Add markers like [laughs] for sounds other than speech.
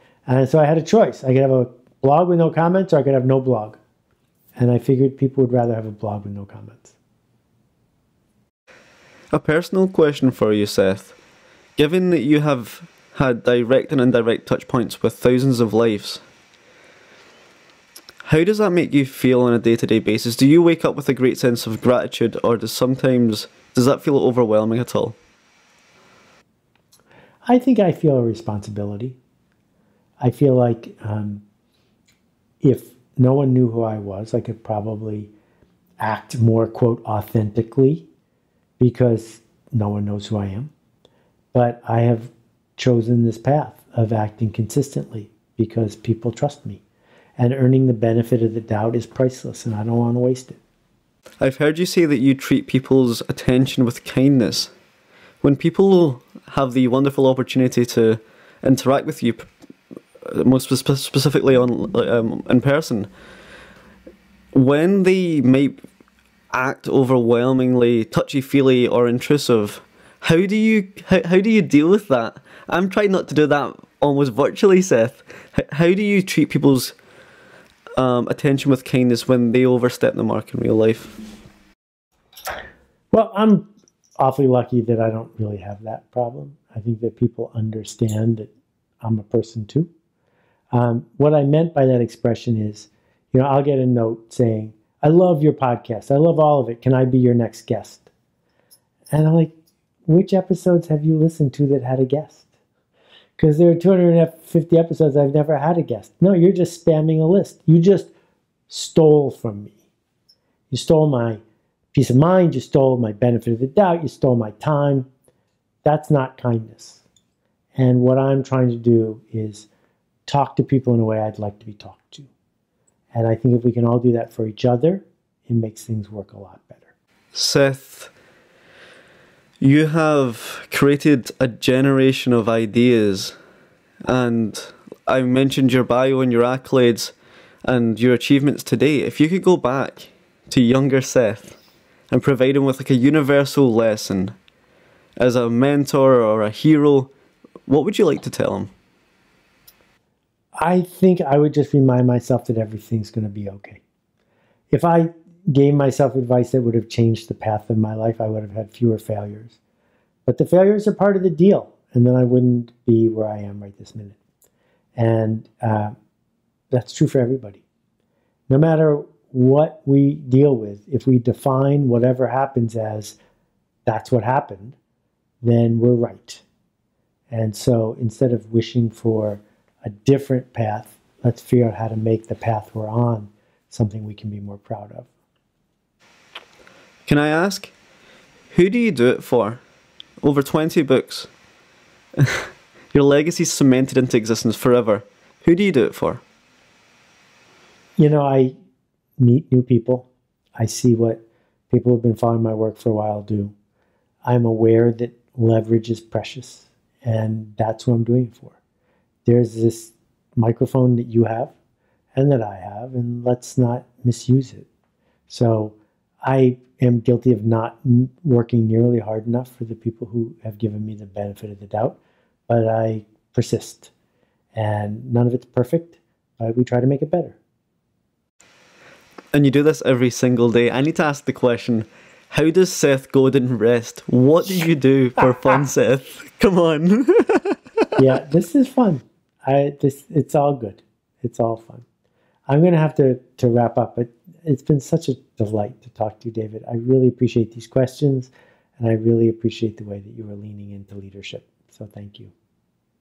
And so I had a choice. I could have a blog with no comments or I could have no blog. And I figured people would rather have a blog with no comments. A personal question for you, Seth. Given that you have had direct and indirect touch points with thousands of lives. How does that make you feel on a day to day basis? Do you wake up with a great sense of gratitude, or does sometimes does that feel overwhelming at all? I think I feel a responsibility. I feel like um, if no one knew who I was, I could probably act more, quote, authentically because no one knows who I am. But I have chosen this path of acting consistently because people trust me. And earning the benefit of the doubt is priceless, and I don't want to waste it. I've heard you say that you treat people's attention with kindness. When people have the wonderful opportunity to interact with you, most specifically on um, in person, when they might act overwhelmingly touchy feely or intrusive. How do you how, how do you deal with that? I'm trying not to do that almost virtually, Seth. How do you treat people's um, attention with kindness when they overstep the mark in real life? Well, I'm awfully lucky that I don't really have that problem. I think that people understand that I'm a person too. Um, what I meant by that expression is, you know, I'll get a note saying, I love your podcast. I love all of it. Can I be your next guest? And I'm like, which episodes have you listened to that had a guest? Because there are 250 episodes I've never had a guest. No, you're just spamming a list. You just stole from me. You stole my peace of mind. You stole my benefit of the doubt. You stole my time. That's not kindness. And what I'm trying to do is talk to people in a way I'd like to be talked to. And I think if we can all do that for each other, it makes things work a lot better. Seth, you have created a generation of ideas, and I mentioned your bio and your accolades and your achievements today. If you could go back to younger Seth and provide him with like a universal lesson as a mentor or a hero, what would you like to tell him? I think I would just remind myself that everything's going to be okay. If I gave myself advice that would have changed the path of my life, I would have had fewer failures. But the failures are part of the deal, and then I wouldn't be where I am right this minute. And uh, that's true for everybody. No matter what we deal with, if we define whatever happens as that's what happened, then we're right. And so instead of wishing for a different path, let's figure out how to make the path we're on something we can be more proud of. Can I ask, who do you do it for? Over 20 books. [laughs] Your legacy cemented into existence forever. Who do you do it for? You know, I meet new people. I see what people who've been following my work for a while do. I'm aware that leverage is precious, and that's what I'm doing it for. There's this microphone that you have and that I have, and let's not misuse it. So I am guilty of not working nearly hard enough for the people who have given me the benefit of the doubt, but I persist. And none of it's perfect, but we try to make it better. And you do this every single day. I need to ask the question how does Seth Godin rest? What do you do for [laughs] fun, Seth? Come on. [laughs] yeah, this is fun. I this it's all good. It's all fun. I'm gonna have to to wrap up, but it's been such a delight to talk to you, David. I really appreciate these questions, and I really appreciate the way that you are leaning into leadership. So thank you.